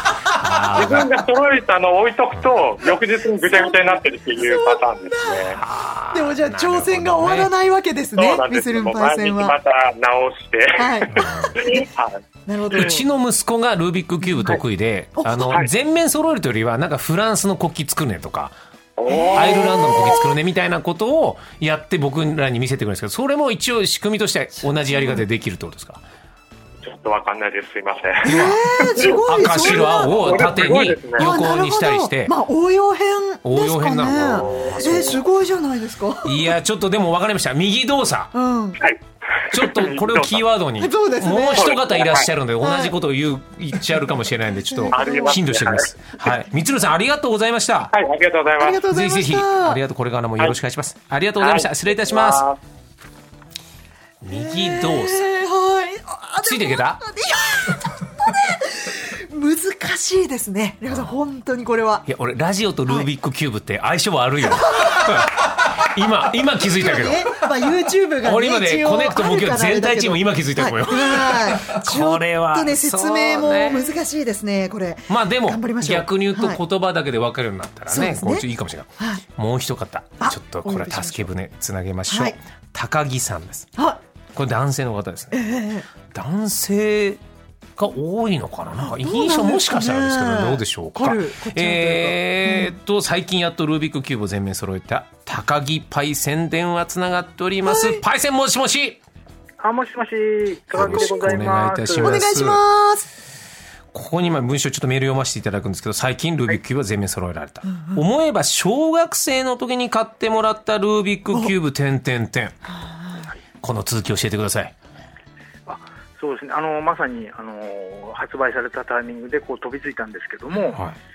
自分が揃えたのを置いとくと、翌日にぐちゃぐちゃになってるっていうパターンですね。でもじゃあ挑戦が終わらないわけですそねうな。んでミスすよ。ルもンうパイ毎セ日ンまは。た直して。はい。はいなるほど。うちの息子がルービックキューブ得意で、はいあの、はい全面揃えるというよりは、なんかフランスの国旗作るねとか、おーアイルランドの国旗作るねみたいなことをやって僕らに見せてくれるんですけど、それも一応仕組みとして同じやり方でできるってことですかちょっとわかんないです。すいません。えーすごい。赤、そん白、な青を縦に横あなにしるほたどりして。まあ応用編ですかね応用編なのえーすごいじゃないですかいや、ちょっとでも分かりました。右動作。うんはい。ちょっとこれをキーワードに、 そうですねもう一方いらっしゃるので、同はいじことを言う、言っちゃうかもしれないんで、ちょっありとます頻度しておきます。はい。三つさん、ありがとうございました。はい、ありがとうございありがます。とうごぜざいひまぜしひ、たありがとう、これからもよろしくお願いします。ありがとうございました。はい失礼いたします。あ右動作。えーはいあついていけたでも難しいですねレオさん本当にこれはいや、俺、ラジオとルービックキューブって相性悪いよ。今、今気づいたけど。ねまあ YouTube がね俺今ね一応コネクト木曜あるから全体チーム今気づいたと思うよはいはいちょ これはっとね説明そうもね難しいですねこれまあでも頑張りましょう逆に言はういと言葉だけで分かるようになったらそうね,、ですねこうちょっといいかもしれない、はいもう一方あちょっとこれは助け舟つなげましょう、はい高木さんですあこれ男性の方ですね、えー男性が多いのかななんか印どうなんです象もしかかねしたらですけどどうでしょうかあるこっちのというかえーっと最近やっとルービックキューブを全面揃えた高木パイセン電話つながっております、パイセンもしもしあ、もしもし、科よ学ろでしくごおざい願いいまたすし。おま願いすしますここに今文章ちょっとメール読ませていただくんですけど、最近ルービックキューブは全面揃えられた。思えば小学生の時に買ってもらったルービックキューブ点点点。この続き教えてください。あそうですねあのまさにあの発売されたタイミングでこう飛びついたんですけども、は